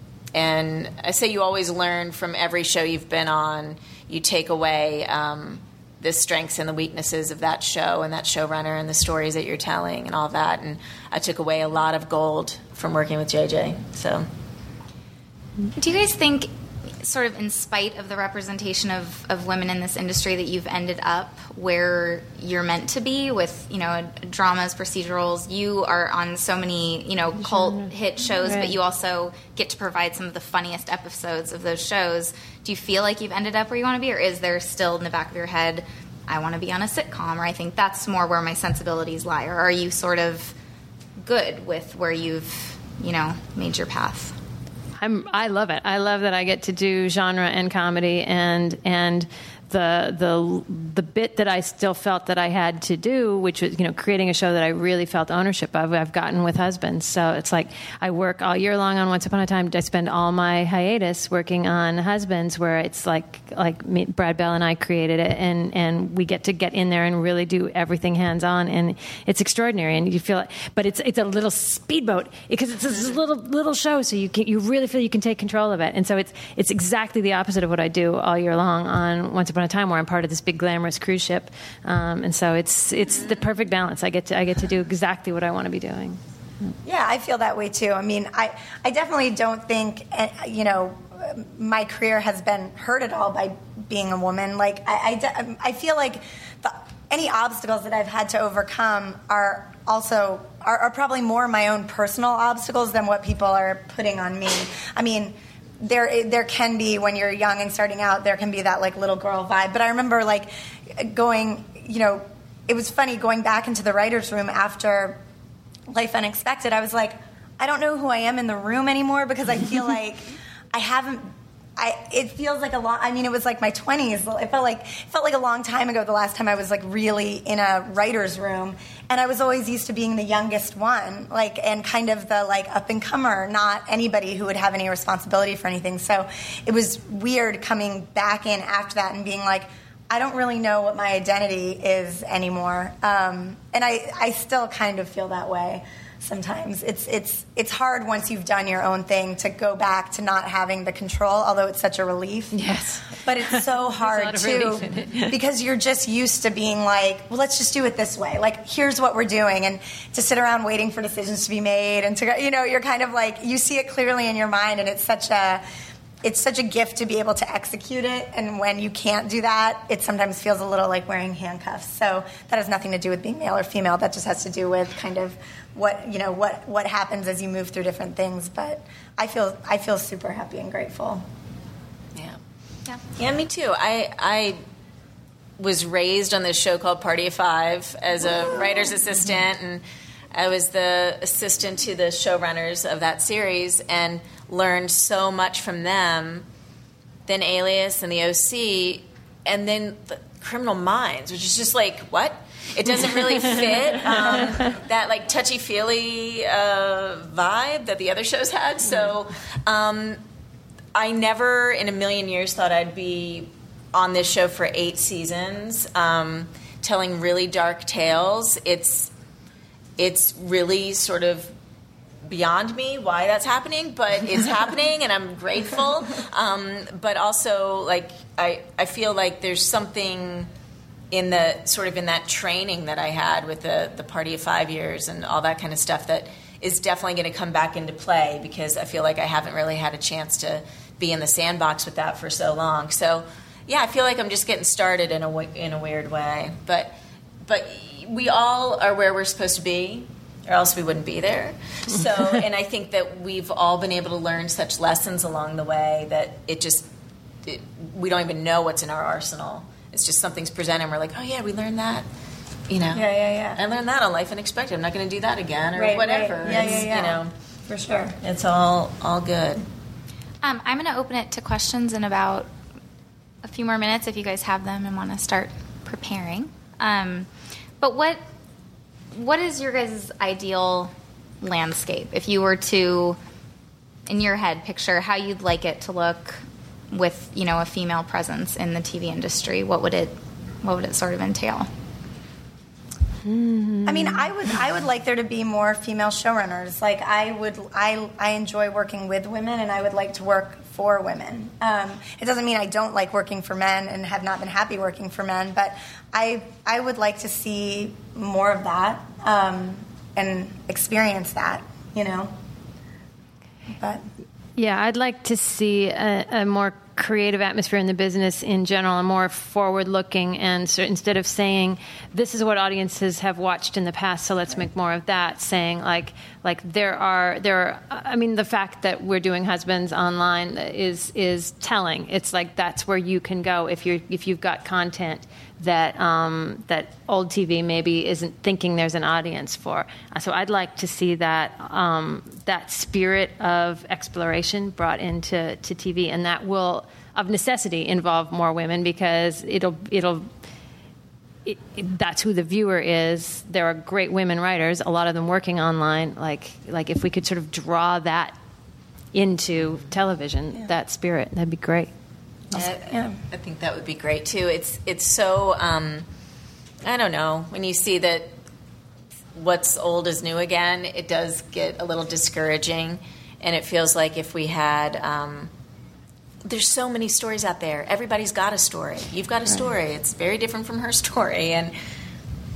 and I say you always learn from every show you've been on. You take away um, the strengths and the weaknesses of that show and that showrunner and the stories that you're telling and all that. And I took away a lot of gold from working with JJ. So Do you guys think, sort of in spite of the representation of, of women in this industry, that you've ended up where you're meant to be with, you know, dramas, procedurals? You are on so many, you know, cult hit shows, but you also get to provide some of the funniest episodes of those shows. Do you feel like you've ended up where you want to be, or is there still in the back of your head, I want to be on a sitcom, or I think that's more where my sensibilities lie, or are you sort of good with where you've, you know, made your path? I'm, I love it. I love that I get to do genre and comedy, and and the the the bit that I still felt that I had to do, which was you know creating a show that I really felt ownership of. I've gotten with husbands, so it's like I work all year long on Once Upon a Time. I spend all my hiatus working on Husbands, where it's like like me, Brad Bell and I created it, and and we get to get in there and really do everything hands on, and it's extraordinary. And you feel, it, but it's it's a little speedboat because it's this little little show, so you can you really feel you can take control of it. And so it's it's exactly the opposite of what I do all year long on Once Upon a Time, where I'm part of this big glamorous cruise ship. Um, and so it's it's the perfect balance. I get to I get to do exactly what I want to be doing. Yeah, I feel that way too. I mean, I, I definitely don't think, eh, you know, my career has been hurt at all by being a woman. Like, I, I, I feel like the, any obstacles that I've had to overcome are also are, are probably more my own personal obstacles than what people are putting on me. I mean, there there can be when you're young and starting out, there can be that like little girl vibe. But I remember like going, you know, it was funny going back into the writers' room after Life Unexpected. I was like, I don't know who I am in the room anymore because I feel like I haven't. I, it feels like a long. I mean, it was like my twenties. It felt like felt like a long time ago. The last time I was like really in a writer's room, and I was always used to being the youngest one, like and kind of the like up and comer, not anybody who would have any responsibility for anything. So it was weird coming back in after that and being like, I don't really know what my identity is anymore, um, and I I still kind of feel that way sometimes it's it's it's hard once you've done your own thing to go back to not having the control although it's such a relief Yes. but it's so hard too relief in it. because you're just used to being like well let's just do it this way like here's what we're doing and to sit around waiting for decisions to be made and to go- you know you're kind of like you see it clearly in your mind and it's such a it's such a gift to be able to execute it and when you can't do that it sometimes feels a little like wearing handcuffs so that has nothing to do with being male or female that just has to do with kind of what you know what what happens as you move through different things but i feel i feel super happy and grateful Yeah. Yeah. Yeah, me too. I I was raised on this show called Party of Five as a writer's assistant, and I was the assistant to the showrunners of that series, and learned so much from them. Then Alias and the OC, and then the Criminal Minds, which is just like what. It doesn't really fit um, that like touchy feely uh, vibe that the other shows had. So um, I never in a million years thought I'd be on this show for eight seasons, um, telling really dark tales. It's it's really sort of beyond me why that's happening, but it's happening, and I'm grateful. Um, but also, like I I feel like there's something in the sort of in that training that I had with the the party of five years and all that kind of stuff that is definitely going to come back into play because I feel like I haven't really had a chance to be in the sandbox with that for so long. So yeah, I feel like I'm just getting started in a in a weird way, but but we all are where we're supposed to be. Or else we wouldn't be there. So, and I think that we've all been able to learn such lessons along the way that it just it, we don't even know what's in our arsenal. It's just something's presented, and we're like, oh yeah, we learned that. You know, Yeah, yeah, yeah. I learned that on Life Unexpected. I'm not going to do that again, or Right, whatever. right. Yeah, It's, yeah, yeah. You know, for sure it's all all good. Um, I'm going to open it to questions in about a few more minutes if you guys have them and want to start preparing. Um, but what what is your guys' ideal landscape if you were to, in your head, picture how you'd like it to look with you know a female presence in the TV industry? What would it what would it sort of entail? I mean, I would I would like there to be more female showrunners. Like I would I I enjoy working with women, and I would like to work for women. Um, it doesn't mean I don't like working for men and have not been happy working for men, but I I would like to see more of that um, and experience that. You know, but Yeah, I'd like to see a, a more creative atmosphere in the business in general, and more forward looking. And so instead of saying, this is what audiences have watched in the past, so let's make more of that, saying, like, like there are, there are, I mean, the fact that we're doing husbands online is, is telling. It's like that's where you can go if, you're, if you've got content that um, that old TV maybe isn't thinking there's an audience for. Uh, So I'd like to see that um, that spirit of exploration brought into to TV, and that will, of necessity, involve more women because it'll it'll. It, it, that's who the viewer is. There are great women writers, a lot of them working online. Like, like if we could sort of draw that into television, that spirit, that'd be great. Yeah, I think that would be great too. It's it's so um, I don't know when you see that what's old is new again. It does get a little discouraging, and it feels like if we had. Um, there's so many stories out there. Everybody's got a story. You've got a story. It's very different from her story, and